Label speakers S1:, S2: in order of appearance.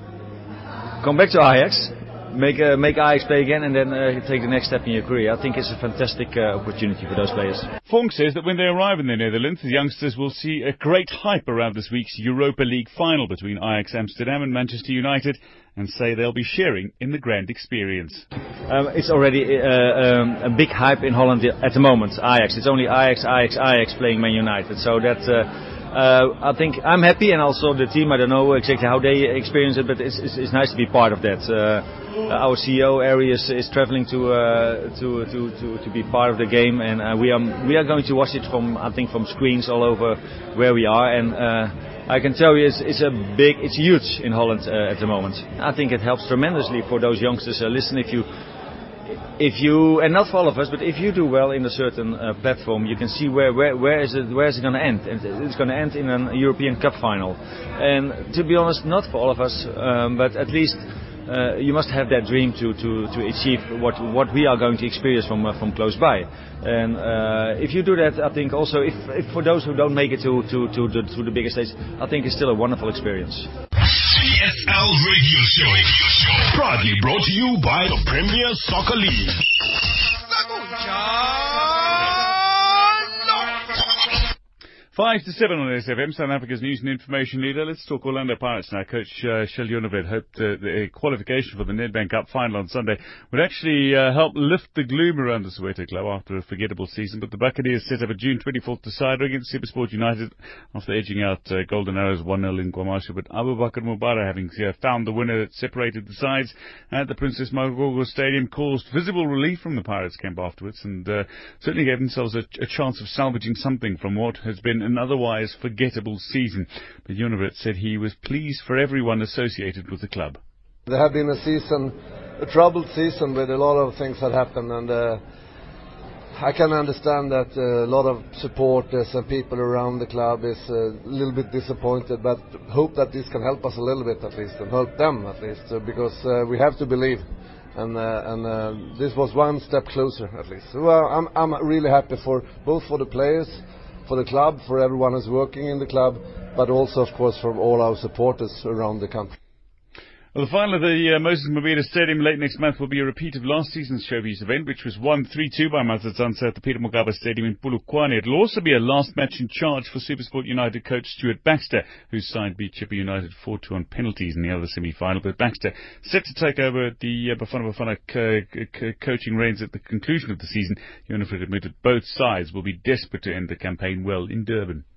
S1: come back to Ajax make uh, make Ajax play again and then uh, take the next step in your career. I think it's a fantastic uh, opportunity for those players.
S2: Vonk says that when they arrive in the Netherlands, the youngsters will see a great hype around this week's Europa League final between Ajax Amsterdam and Manchester United and say they'll be sharing in the grand experience.
S1: Um, it's already uh, um, a big hype in Holland at the moment, Ajax. It's only Ajax, Ajax, Ajax playing Man United. So that uh, I think I'm happy, and also the team. I don't know exactly how they experience it, but it's, it's, it's nice to be part of that. Uh, our CEO Arius is traveling to, uh, to, to to to be part of the game, and uh, we are we are going to watch it from I think from screens all over where we are, and uh, I can tell you it's, it's a big, it's huge in Holland uh, at the moment. I think it helps tremendously for those youngsters. listen, if you if you and not for all of us, but if you do well in a certain uh, platform, you can see where where where is it where is it going to end? And it's going to end in a European Cup final. And to be honest, not for all of us, um, but at least. Uh, you must have that dream to, to, to achieve what, what we are going to experience from, uh, from close by. And uh, if you do that, I think also, if, if for those who don't make it to, to, to, the, to the bigger stage, I think it's still a wonderful experience.
S3: PSL Radio Show. Proudly brought to you by the Premier Soccer League.
S2: Five to seven on SFM, South Africa's news and information leader. Let's talk Orlando Pirates now. Coach uh, Kjell Jonevret hoped uh, the qualification for the Nedbank Cup final on Sunday would actually uh, help lift the gloom around the Soweto club after a forgettable season. But the Buccaneers set up a June 24th decider against Supersport United after edging out uh, Golden Arrows 1-0 in KwaMashu. But Abbubaker Mobara, having uh, found the winner that separated the sides at the Princess Magogo Stadium, caused visible relief from the Pirates camp afterwards and uh, certainly gave themselves a, a chance of salvaging something from what has been an otherwise forgettable season. But Jonevret said he was pleased for everyone associated with the club.
S4: There have been a season, a troubled season with a lot of things that happened, and uh, I can understand that uh, a lot of supporters and people around the club is uh, a little bit disappointed, but hope that this can help us a little bit at least, and help them at least, uh, because uh, we have to believe. And, uh, and uh, this was one step closer at least. Well, I'm, I'm really happy for both for the players for the club, for everyone who's working in the club, but also, of course, for all our supporters around the country.
S2: Well, the final of the uh, Moses Mabhida Stadium late next month will be a repeat of last season's showbiz event, which was won 3-2 by Matsatsantsa at the Peter Mokaba Stadium in Polokwane. It'll also be a last match in charge for Supersport United coach Stuart Baxter, whose side beat Chippa United 4-2 on penalties in the other semi-final. But Baxter, set to take over the uh, Bafana Bafana co- coaching reins at the conclusion of the season, Jonevret admitted both sides will be desperate to end the campaign well in Durban.